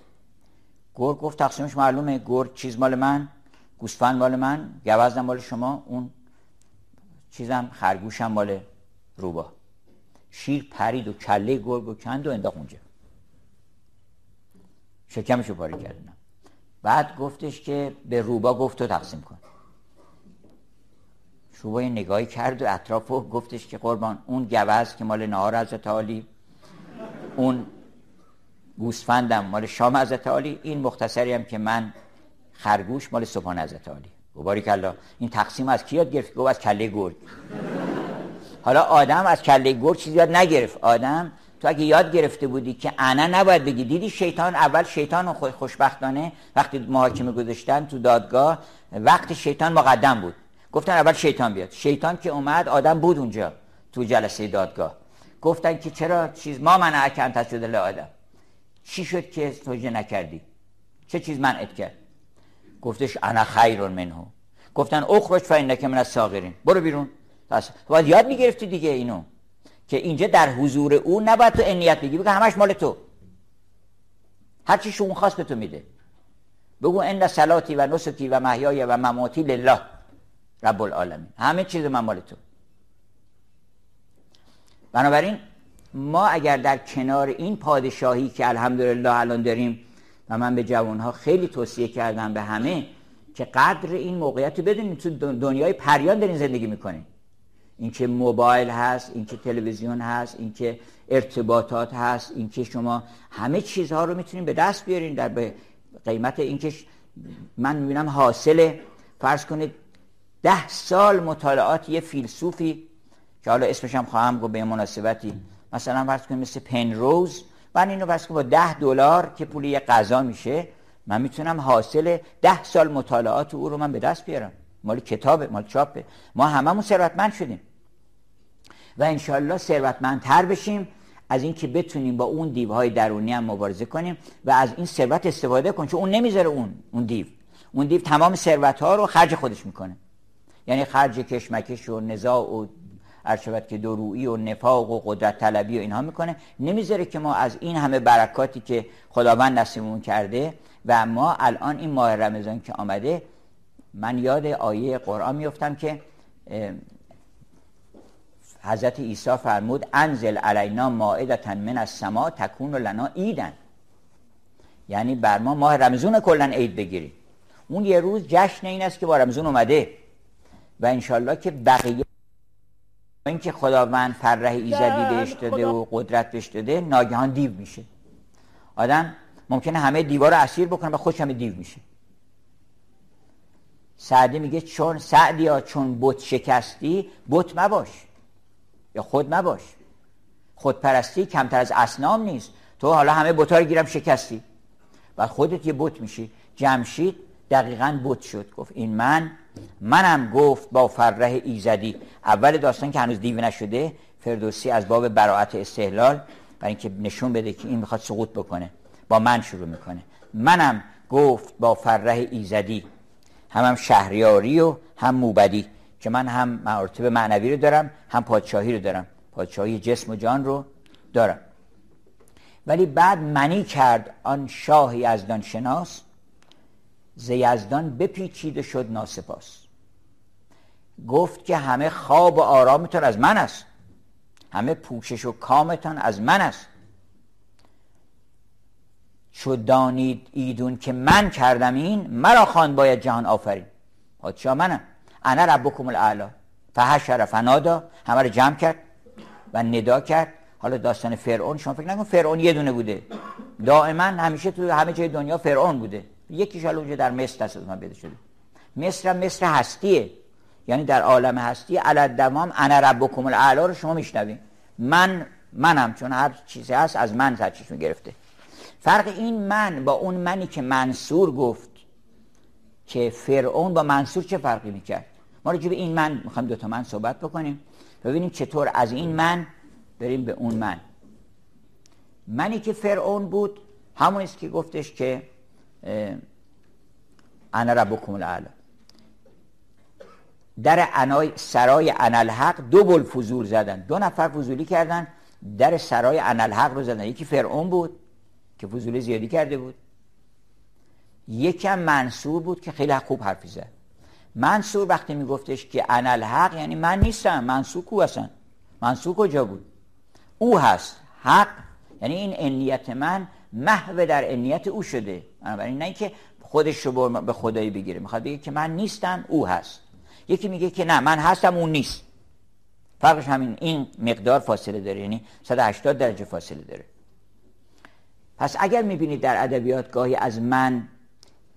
گرگ گفت تقسیمش معلومه. گرگ چیز مال من گوسفند مال من گوزم مال شما اون چیزم خرگوشم مال روباه. شیر پرید و کله گرگ و کند و انداخت اونجا. شکمشو پاره کردن بعد گفتش که به روبا گفت تو تقسیم کن. روبا نگاهی کرد و اطراف و گفتش که قربان اون گوز که مال نهار از عالی اون گوسفندم مال شام از عالی این مختصری هم که من خرگوش مال صبحانه از عالی. گواری کلا این تقسیم از کی یاد گرفت؟ گفت از کله گرگ. حالا آدم از کله گرگ چیزی یاد نگرفت. آدم تو اگه یاد گرفته بودی که انا نباید بگی دیدی شیطان؟ اول شیطان خوشبختانه وقتی محاکمه گذاشتن تو دادگاه وقت شیطان مقدم بود. گفتن اول شیطان بیاد. شیطان که اومد آدم بود اونجا تو جلسه دادگاه. گفتن که چرا چیز ما من اکن تسجد آدم چی شد که توجه نکردی؟ چه چیز منعت کرد؟ گفتش انا خیر منه. گفتن اخرج فینک من الساغرین برو بیرون. پس باید یاد می‌گرفتی دیگه اینو. که اینجا در حضور او نباید تو انیت بگی. بگه همش مال تو. هر چی اون خواست به تو میده. بگو ان صلاتی و نسکی و محیای و مماتی لله. رب العالمین همه چیز من مال تو. بنابراین ما اگر در کنار این پادشاهی که الحمدلله الان داریم و من به جوانها خیلی توصیه کردم به همه که قدر این موقعیت رو بدونید تو دنیای پریان دارین زندگی می‌کنین. اینکه موبایل هست اینکه تلویزیون هست اینکه ارتباطات هست اینکه شما همه چیزها رو می‌تونین به دست بیارین در به قیمت اینکه من می‌بینم حاصل فرض کنید ده سال مطالعات یه فیلسوفی که حالا اسمش هم خواهم گفت به مناسبتی. مثلا فرض کنید مثل پنروز. من اینو فرض با ده دلار که پول یه غذا میشه من می‌تونم حاصل ده سال مطالعات او رو من به دست بیارم. مال کتابه مال چاپه. ما هممون ثروتمند شدیم. و انشالله ثروتمندتر بشیم از اینکه بتونیم با اون دیوهای درونی هم مبارزه کنیم و از این ثروت استفاده کنیم. چون اون نمی‌ذاره اون اون دیو. اون دیو تمام ثروت ها رو خرج خودش می‌کنه. یعنی خرج کشمکش و نزاع و ارشبت که درویی و نفاق و قدرت طلبی و اینها می‌کنه. نمی‌ذاره که ما از این همه برکاتی که خداوند نصیبمون کرده و ما الان این ماه رمضان که آمده من یاد آیه قرآن میفتم که حضرت عیسی فرمود انزل علینا مائدتا من السما تکون لنا ایدن یعنی بر ما ماه رمزون کلا عید بگیریم اون یه روز جشن این است که با رمزون اومده. و انشالله که بقیه اینکه خداوند فرح ایزدی بهش داده و قدرت بهش داده ناگهان دیو میشه. آدم ممکنه همه دیوار رو اسیر بکنه و خودش همه دیو میشه. سعدی میگه چون سعدی ها چون بت شکستی بت مباش. یا خود مباش. خودپرستی کمتر از اسنام نیست. تو حالا همه بوتا رو گیرم شکستی. و خودت یه بت میشی. جمشید دقیقا بت شد. گفت این من منم گفت با فرح ایزدی. اول داستان که هنوز دیو نشده فردوسی از باب براعت استحلال برای اینکه نشون بده که این می‌خواد سقوط بکنه. با من شروع می‌کنه. منم گفت با فرح ایزدی. هم, هم شهریاری و هم موبدی که من هم مراتب معنوی رو دارم هم پادشاهی رو دارم. پادشاهی جسم و جان رو دارم. ولی بعد منی کرد آن شاه یزدان شناس ز یزدان بپیچید و شد ناسپاس. گفت که همه خواب و آرامتان از من است. همه پوشش و کامتان از من است. چو دانید ایدون که من کردم این مرا خان باید جهان آفرین. پادشاه منم. انا ربکم الاعلا. فحشر فنادا. همه رو جمع کرد و ندا کرد. حالا داستان فرعون شما فکر نکن فرعون یه دونه بوده. دائما همیشه تو همه جای دنیا فرعون بوده. یکیش اونجا در مصر دست من بده شده. مصر مصر هستیه. یعنی در عالم هستی علت دمام انا ربکم الاعلا رو شما میشنوین من منم چون هر چیزی هست از من سرچشمه گرفته. فرق این من با اون منی که منصور گفت که فرعون با منصور چه فرقی می‌کرد؟ ما رو به این من می‌خوایم دوتا من صحبت بکنیم. ببینیم چطور از این من بریم به اون من. منی که فرعون بود همون است که گفتش که انا ربکم الاعلا در انای سرای انالحق دو بل فضول زدن. دو نفر فضولی کردن در سرای انالحق رو زدن. یکی فرعون بود که فضولی زیادی کرده بود. یکم منصور بود که خیلی خوب حرفی زد. منصور وقتی میگفتش که انا الحق یعنی من نیستم منصور کو هستن؟ منصور کجا بود؟ او هست. حق یعنی این انیت من محو در انیت او شده. بنابراین نه اینکه خودش رو به خدایی بگیره. می‌خواد بگه که من نیستم او هست. یکی میگه که نه من هستم اون نیست. فرقش همین این مقدار فاصله داره. یعنی 180 درجه فاصله داره. پس اگر می‌بینید در ادبیات گاهی از من